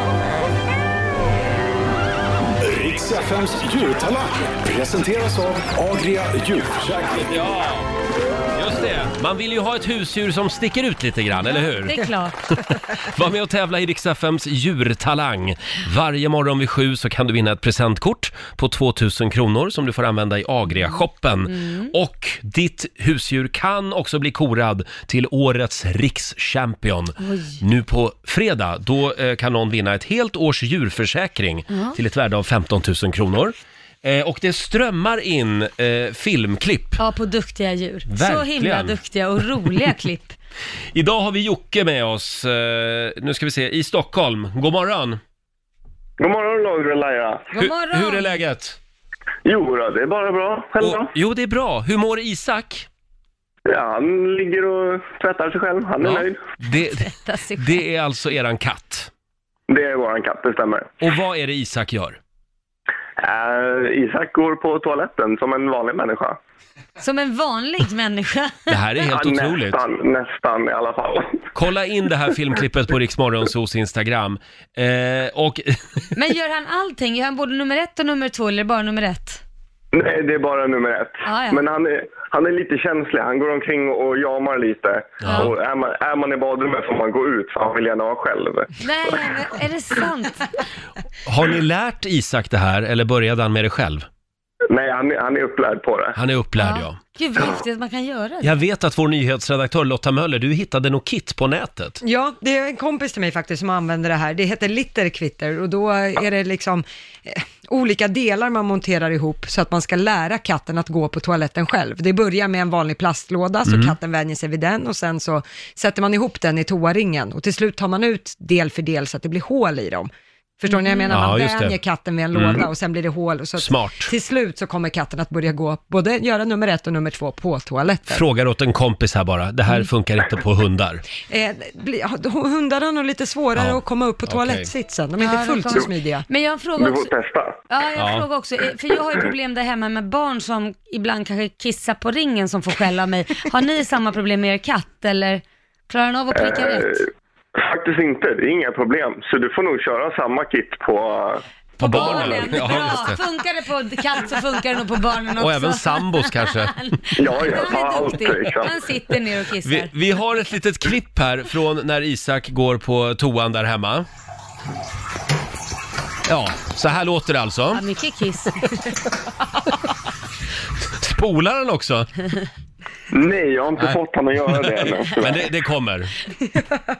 Riks FMs djurtalang presenteras av Agria djurförsäkring. Ja, just det. Man vill ju ha ett husdjur som sticker ut lite grann, eller hur? Det är klart. Var med och tävla i Rix FMs djurtalang. Varje morgon vid sju så kan du vinna ett presentkort på 2000 kronor som du får använda i Agria-shoppen. Och ditt husdjur kan också bli korad till årets rikschampion. Nu på fredag, då eh, kan någon vinna ett helt års djurförsäkring till ett värde av 15 000 kronor. Eh, Och det strömmar in eh, filmklipp. Ja, på duktiga djur. Så Verkligen. himla duktiga och roliga klipp. Idag har vi Jocke med oss, eh, nu ska vi se, i Stockholm. God morgon! God morgon Roger och Laila. God morgon! Hur, hur är läget? Jo då, det är bara bra. Själv Och- då? jo, det är bra. Hur mår Isak? Ja, han ligger och tvättar sig själv. Han är Ja. nöjd. Det, Tvätta sig själv. det är alltså eran katt. Det är våran katt, det stämmer. Och vad är det Isak gör? Eh, Isak går på toaletten som en vanlig människa. Som en vanlig människa. Det här är helt ja, otroligt. Nästan, nästan i alla fall. Kolla in det här filmklippet på Riksmorgonsos Instagram. Eh, och Men gör han allting? Gör han både nummer ett och nummer två eller bara nummer ett? Nej, det är bara nummer ett. Ah, Ja, ja. Men han är, han är lite känslig. Han går omkring och jamar lite. Ja. Och är man, är man i badrummet får man gå ut, för han vill gärna vara själv. Nej, men är det sant? har ni lärt Isak det här eller började han med det själv? Nej, han, är- han är upplärd på det. Han är upplärd ja. Gud vad häftigt att man kan göra det. Jag vet att vår nyhetsredaktör Lotta Möller, du hittade något kit på nätet. Ja, det är en kompis till mig faktiskt som använder det här. Det heter litterkvitter och då är det liksom eh, olika delar man monterar ihop så att man ska lära katten att gå på toaletten själv. Det börjar med en vanlig plastlåda så Mm. katten vänjer sig vid den och sen så sätter man ihop den i toaringen och till slut tar man ut del för del så att det blir hål i dem. Förstår ni? vad Jag menar, Mm. Ja, man just det. Mm. vänjer katten vid en låda och sen blir det hål. Och så att Smart. Till slut så kommer katten att börja gå, både göra nummer ett och nummer två på toaletten. Frågar åt en kompis här bara, det Mm. här funkar inte på hundar. Eh, bli- ha- hundarna har nog lite svårare Ja. att komma upp på Okej. toalettsitsen. De är Ja, de inte fullt kommer- så smidiga. Men jag har en fråga Du får också. testa. Ja, jag Ja. frågar också, eh, för jag har ju problem där hemma med barn som ibland kanske kissar på ringen som får skälla mig. Har ni samma problem med er katt eller klarar den av att pricka rätt? Eh, Faktiskt inte, det är inga problem. Så du får nog köra samma kit på... eh, På Ja, Bra, just det. funkar det på katt så funkar det nog på barnen också. Och även sambos kanske. Ja, ja, Han ta är allt duktig. liksom. Han sitter ner och kissar. Vi, vi har ett litet klipp här från när Isak går på toan där hemma. Ja, så här låter det alltså. Ja, mycket kiss. Spolar han också? Nej, jag har inte fått honom att göra det ännu. Men det, det kommer.